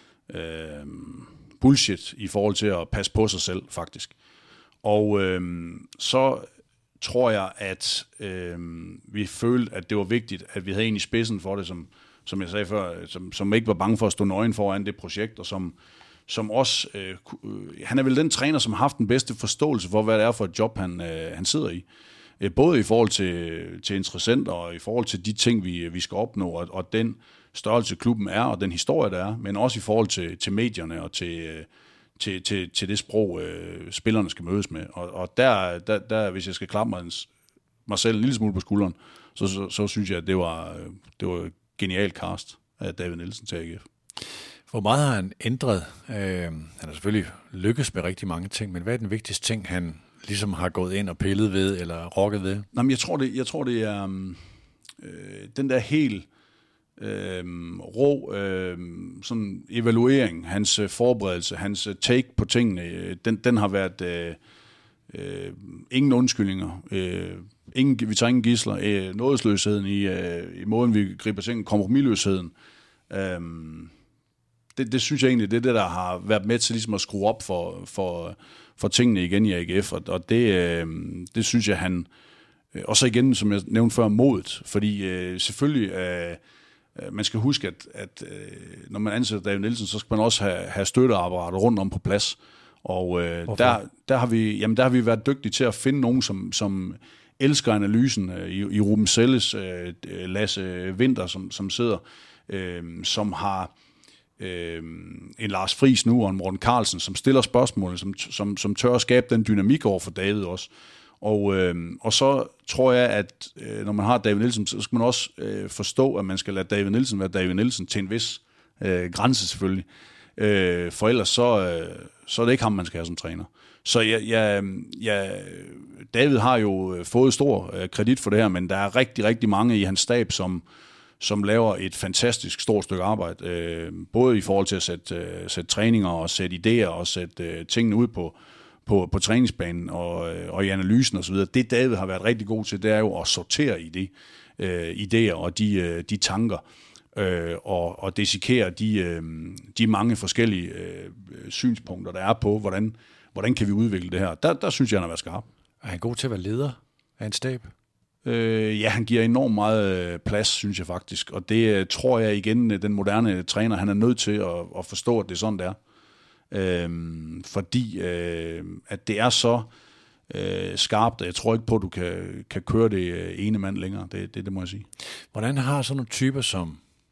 øh, bullshit i forhold til at passe på sig selv, faktisk. Og øh, så tror jeg, at øh, vi følte, at det var vigtigt, at vi havde en i spidsen for det, som, som jeg sagde før, som, som ikke var bange for at stå nøgen foran det projekt, og som, som også, øh, øh han er vel den træner, som har haft den bedste forståelse for, hvad det er for et job, han, øh, han sidder i. Øh, Øh, både i forhold til, til interessenter, og i forhold til de ting, vi, vi skal opnå, og, og den størrelse klubben er, og den historie, der er, men også i forhold til, til medierne og til, øh, til, til, til det sprog, øh, spillerne skal mødes med. Og, og der, der, der, hvis jeg skal klappe mig, mig selv en lille smule på skulderen, så, så, så synes jeg, at det var, øh, det var genial cast af David Nielsen til AGF. Hvor meget har han ændret? Øh, han har selvfølgelig lykkes med rigtig mange ting, men hvad er den vigtigste ting, han ligesom har gået ind og pillet ved, eller rokket ved? Jamen, jeg tror, det, jeg tror, det er mm, øh, den der helt øh, rå øh, sådan evaluering, hans øh, forberedelse, hans øh, take på tingene, øh, den, den har været øh, øh, ingen undskyldninger. Øh, ingen, vi tager ingen gisler. Øh, nådesløsheden i, øh, i måden, vi griber ting, kompromilløsheden. Øh, det, det synes jeg egentlig, det er det, der har været med til ligesom at skrue op for, for, for tingene igen i AGF, og, og det, øh, det synes jeg, han... Og så igen, som jeg nævnte før, modet, fordi øh, selvfølgelig... Øh, Øh, man skal huske, at, at øh, når man ansætter David Nielsen, så skal man også have, have støtteapparater rundt om på plads. Og øh, der, der, har vi, jamen, der har vi været dygtige til at finde nogen, som, som elsker analysen. Øh, I, i Ruben Selles, øh, Lasse Winter, som, som sidder, øh, som har øh, en Lars Friis nu og en Morten Carlsen, som stiller spørgsmål, som, som, som tør at skabe den dynamik over for David også. Og, øh, og så tror jeg, at øh, når man har David Nielsen, så skal man også øh, forstå, at man skal lade David Nielsen være David Nielsen til en vis øh, grænse selvfølgelig. Øh, for ellers så, øh, så er det ikke ham, man skal have som træner. Så jeg, jeg, jeg, David har jo øh, fået stor øh, kredit for det her, men der er rigtig, rigtig mange i hans stab, som, som laver et fantastisk stort stykke arbejde, øh, både i forhold til at sætte, øh, sætte træninger og sætte idéer og sætte øh, tingene ud på, på, på træningsbanen og, øh, og i analysen osv. Det David har været rigtig god til, det er jo at sortere i det, øh, idéer og de, øh, de tanker, øh, og, og desikere de, øh, de mange forskellige øh, synspunkter, der er på, hvordan, hvordan kan vi udvikle det her. Der, der synes jeg, han har været skarp. Er han god til at være leder af en stab? Øh, ja, han giver enormt meget øh, plads, synes jeg faktisk. Og det øh, tror jeg igen, øh, den moderne øh, træner, han er nødt til at, at forstå, at det er sådan, det er. Øh, fordi øh, at det er så øh, skarpt, jeg tror ikke på, at du kan, kan køre det øh, ene mand længere. Det, det, det må jeg sige. Hvordan har sådan nogle typer som,